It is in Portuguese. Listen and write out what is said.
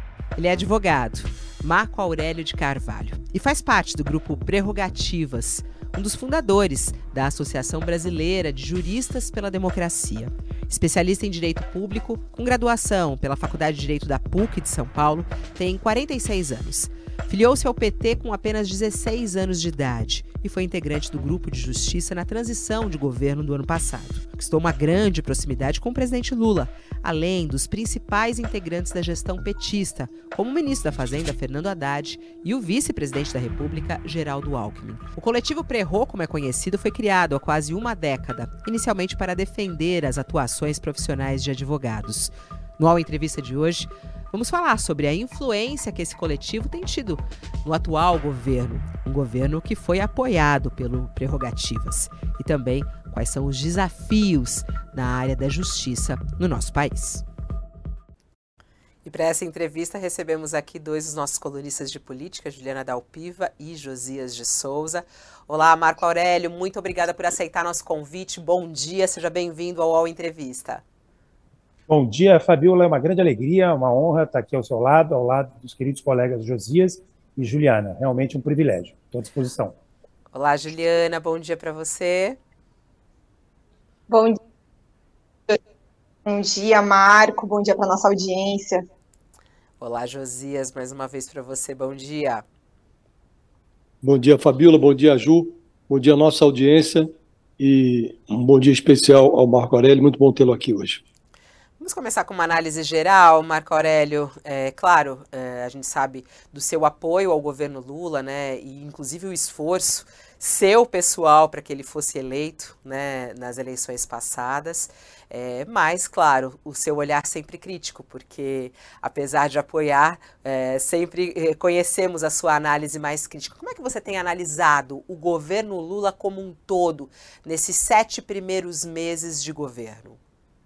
Ele é advogado, Marco Aurélio de Carvalho, e faz parte do grupo Prerrogativas, um dos fundadores da Associação Brasileira de Juristas pela Democracia. Especialista em Direito Público, com graduação pela Faculdade de Direito da PUC de São Paulo, tem 46 anos. Filiou-se ao PT com apenas 16 anos de idade e foi integrante do grupo de justiça na transição de governo do ano passado. Conquistou uma grande proximidade com o presidente Lula, além dos principais integrantes da gestão petista, como o ministro da Fazenda, Fernando Haddad, e o vice-presidente da República, Geraldo Alckmin. O coletivo Prerro, como é conhecido, foi criado há quase uma década, inicialmente para defender as atuações profissionais de advogados. No All Entrevista de hoje, Vamos falar sobre a influência que esse coletivo tem tido no atual governo, um governo que foi apoiado pelo Prerrogativas, e também quais são os desafios na área da justiça no nosso país. E para essa entrevista recebemos aqui dois dos nossos colunistas de política, Juliana Dalpiva e Josias de Souza. Olá, Marco Aurélio, muito obrigada por aceitar nosso convite. Bom dia, seja bem-vindo ao UOL Entrevista. Bom dia, Fabiola. É uma grande alegria, uma honra estar aqui ao seu lado, ao lado dos queridos colegas Josias e Juliana. Realmente um privilégio. Estou à disposição. Olá, Juliana. Bom dia para você. Bom dia. Bom dia, Marco. Bom dia para nossa audiência. Olá, Josias. Mais uma vez para você. Bom dia. Bom dia, Fabiola. Bom dia, Ju. Bom dia, nossa audiência. E um bom dia especial ao Marco Aurélio. Muito bom tê-lo aqui hoje. Vamos começar com uma análise geral, Marco Aurélio. É, claro, é, a gente sabe do seu apoio ao governo Lula, né, e inclusive o esforço seu pessoal para que ele fosse eleito, né, nas eleições passadas. É, mas, claro, o seu olhar sempre crítico, porque apesar de apoiar, é, sempre conhecemos a sua análise mais crítica. Como é que você tem analisado o governo Lula como um todo nesses sete primeiros meses de governo?